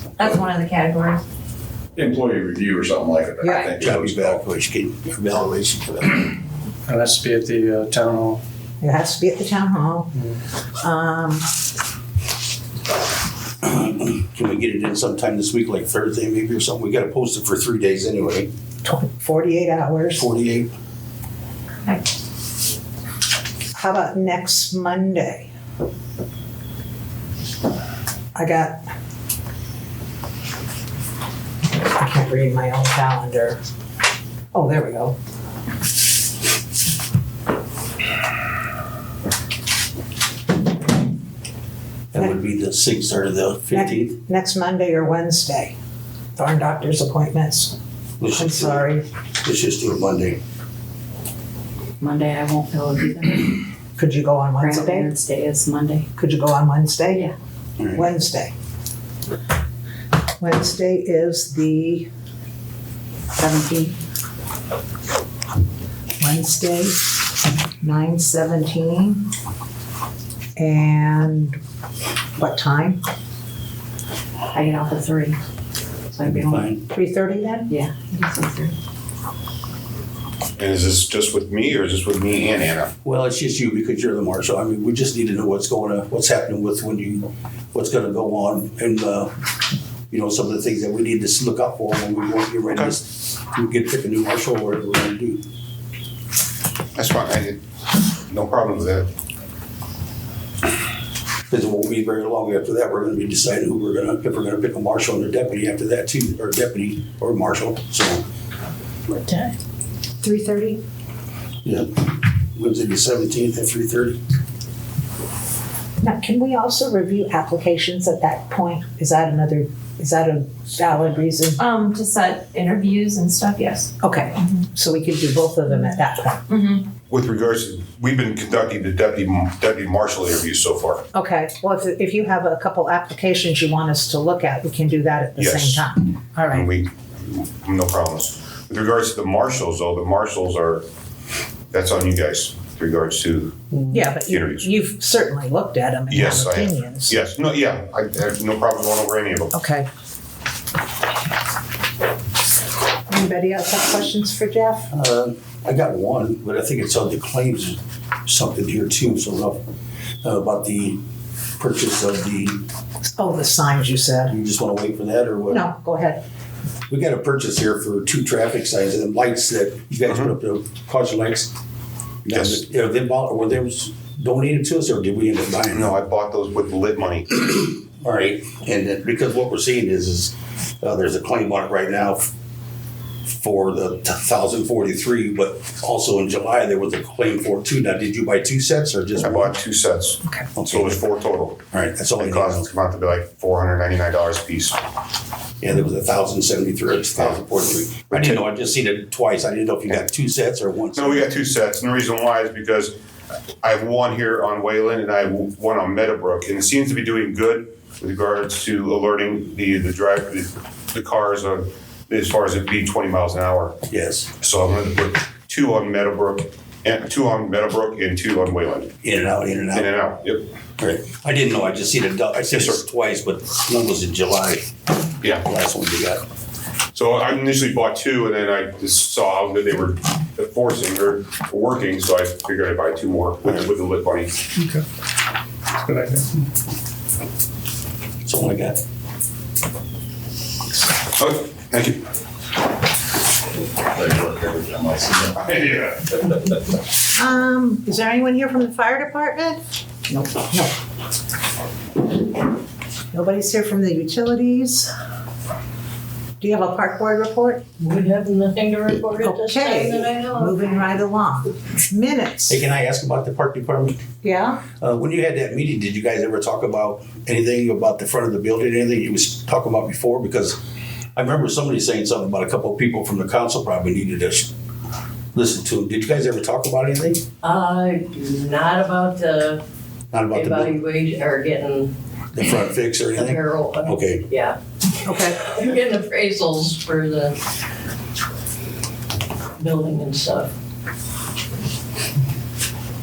That's one of the categories. Employee review or something like that. I Right. think Gotta be that's called. evaluation, evaluation for that. And that's to be at the uh, town hall. It has to be at the town hall. Um, Can we get it in sometime this week, like Thursday maybe or something? We gotta post it for three days anyway, tw- forty-eight hours. forty-eight. How about next Monday? I got. I can't read my own calendar. Oh, there we go. That would be the sixth or the fifteenth. Next Monday or Wednesday. Darn doctor's appointments. I'm sorry. Let's just do it Monday. Monday, I won't be able to do that. Could you go on Wednesday? Grandparents' Day is Monday. Could you go on Wednesday? Yeah. Wednesday. Wednesday is the, Seventeen. Wednesday, nine seventeen. And what time? I get off at three. So I'd That'd be be home. fine. Three thirty then? Yeah. I guess it's three. And is this just with me or is this with me and Anna? Well, it's just you because you're the marshal. I mean, we just need to know what's going on, what's happening with when you, what's gonna go on and, uh, you know, some of the things that we need to look up for when we want to get ready. to s- We get pick a new marshal or whatever we're gonna do. That's fine. I did, no problem with that. Because it won't be very long after that, we're gonna be deciding who we're gonna, if we're gonna pick a marshal and a deputy after that too, or deputy or marshal, so. What time? Three thirty? Yeah. Wednesday the seventeenth at three thirty. Now, can we also review applications at that point? Is that another, is that a valid reason? Um, to set interviews and stuff, yes. Okay, so we could do both of them at that point. Mm-hmm. With regards, to- we've been conducting the deputy, deputy marshal interviews so far. Okay, well, if, if you have a couple applications you want us to look at, we can do that at the Yes. same time. All right, And we, no problems. With regards to the marshals though, the marshals are, that's on you guys with regards to, yeah, but you, Interviews. you've certainly looked at them and Yes, have I have. opinions. yes, no, yeah, I have no problem going over any of them. Okay. Anybody else have questions for Jeff? Uh, I got one, but I think it's on the claims, something here too, so uh, about the purchase of the, Oh, the signs you said. you just wanna wait for that or what? No, go ahead. We got a purchase here for two traffic signs and lights that you guys put up, the caution lights. Yes. You know, they bought, were they was donated to us or did we end up buying them? No, I bought those with lit money. All right, and then, because what we're seeing is, is, uh, there's a claim on it right now f- for the thousand forty-three, but also in July, there was a claim for two. Now, did you buy two sets or just? I one? bought two sets. Okay. So it was four total. All right, that's all I It need. cost, come out to be like four hundred ninety-nine dollars a piece. Yeah, there was a thousand seventy-three, thousand forty-three. I didn't know, I just seen it twice. I didn't know if you got two sets or one. No, set. we got two sets, and the reason why is because I have one here on Wayland and I have one on Meadowbrook, and it seems to be doing good with regards to alerting the, the drive, the, the cars on, as far as it being twenty miles an hour. Yes, So I'm gonna put two on Meadowbrook, and two on Meadowbrook and two on Wayland, in and out, in and in out. and out, yep, All right. I didn't know, I just seen it, do- I seen Yes, sir. it twice, but one was in July, the yeah. last one we got. So I initially bought two, and then I just saw that they were forcing or working, so I figured I'd buy two more with with the lit money. Okay. Good idea. That's all I got. Okay, thank you. Yeah. Um, is there anyone here from the fire department? Nope. No. Nobody's here from the utilities. Do you have a park board report? We have nothing to report at this Okay. time that I know of. Moving right along. Minutes, Hey, can I ask about the park department? yeah? Uh, when you had that meeting, did you guys ever talk about anything about the front of the building, anything you was talking about before? Because I remember somebody saying something about a couple of people from the council probably needed to sh- listen to. Did you guys ever talk about anything? Uh, not about the Not about the, building, evaluation or getting the front fix or anything? apparel, uh, Okay, yeah, Okay, getting appraisals for the building and stuff.